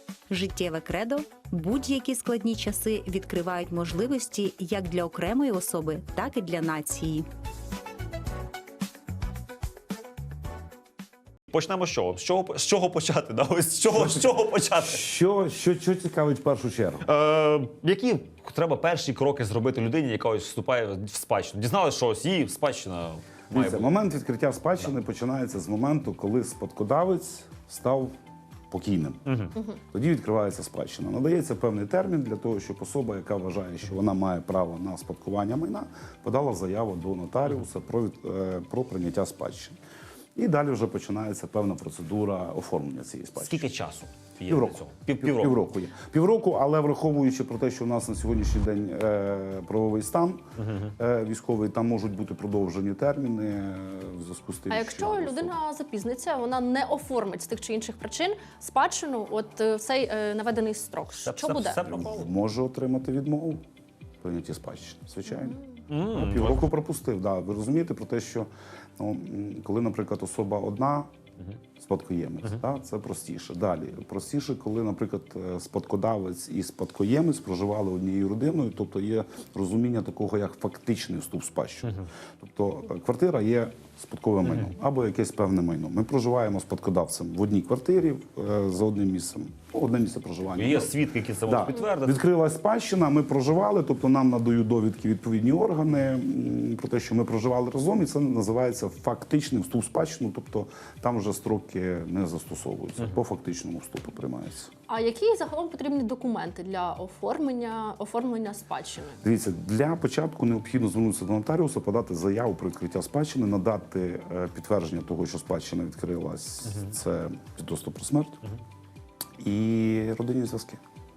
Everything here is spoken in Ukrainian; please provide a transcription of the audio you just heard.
Життєве кредо будь-які складні часи відкривають можливості як для окремої особи, так і для нації. Почнемо з чого? З чого, з чого почати? Да? Ось з чого, з чого почати? Що, що, що цікавить в першу чергу? Е, які треба перші кроки зробити людині, яка ось вступає в спадщину? Дізналися, що ось її спадщина має бути. момент відкриття спадщини починається з моменту, коли спадкодавець став покійним. Тоді відкривається спадщина. Надається певний термін для того, щоб особа, яка вважає, що вона має право на спадкування майна, подала заяву до нотаріуса про, від- е, про прийняття спадщини. І далі вже починається певна процедура оформлення цієї спадщини. Скільки часу є Півроку. цього? Пів, Пів- півроку. Півроку є. Півроку, але враховуючи про те, що у нас на сьогоднішній день е, правовий стан е, військовий, там можуть бути продовжені терміни е, в зв'язку з тим, А якщо що людина запізниться, вона не оформить з тих чи інших причин спадщину, от е, в цей е, наведений строк. Що все- буде? може отримати відмову в прийнятті спадщини, звичайно. Ну, Півроку пропустив. Да. Ви розумієте про те, що ну, коли, наприклад, особа одна. Спадкоємець, да, це простіше. Далі простіше, коли, наприклад, е, спадкодавець і спадкоємець проживали однією родиною, тобто є розуміння такого, як фактичний вступ в спадщину. Тобто е, квартира є спадковим майном або якесь певне майно. Ми проживаємо спадкодавцем в одній квартирі е, за одним місцем, ну, одне місце проживання. Є свідки, які це можуть підтвердити. Відкрилась спадщина, ми проживали, тобто нам надають довідки відповідні органи м, про те, що ми проживали разом, і це називається фактичним вступ в спадщину, тобто там вже строки не застосовуються. По фактичному вступу приймається. А які загалом потрібні документи для оформлення оформлення спадщини? Дивіться, для початку необхідно звернутися до нотаріуса, подати заяву про відкриття спадщини, надати е, підтвердження того, що спадщина відкрилась. Це підозрство про смерть і родинні зв'язки.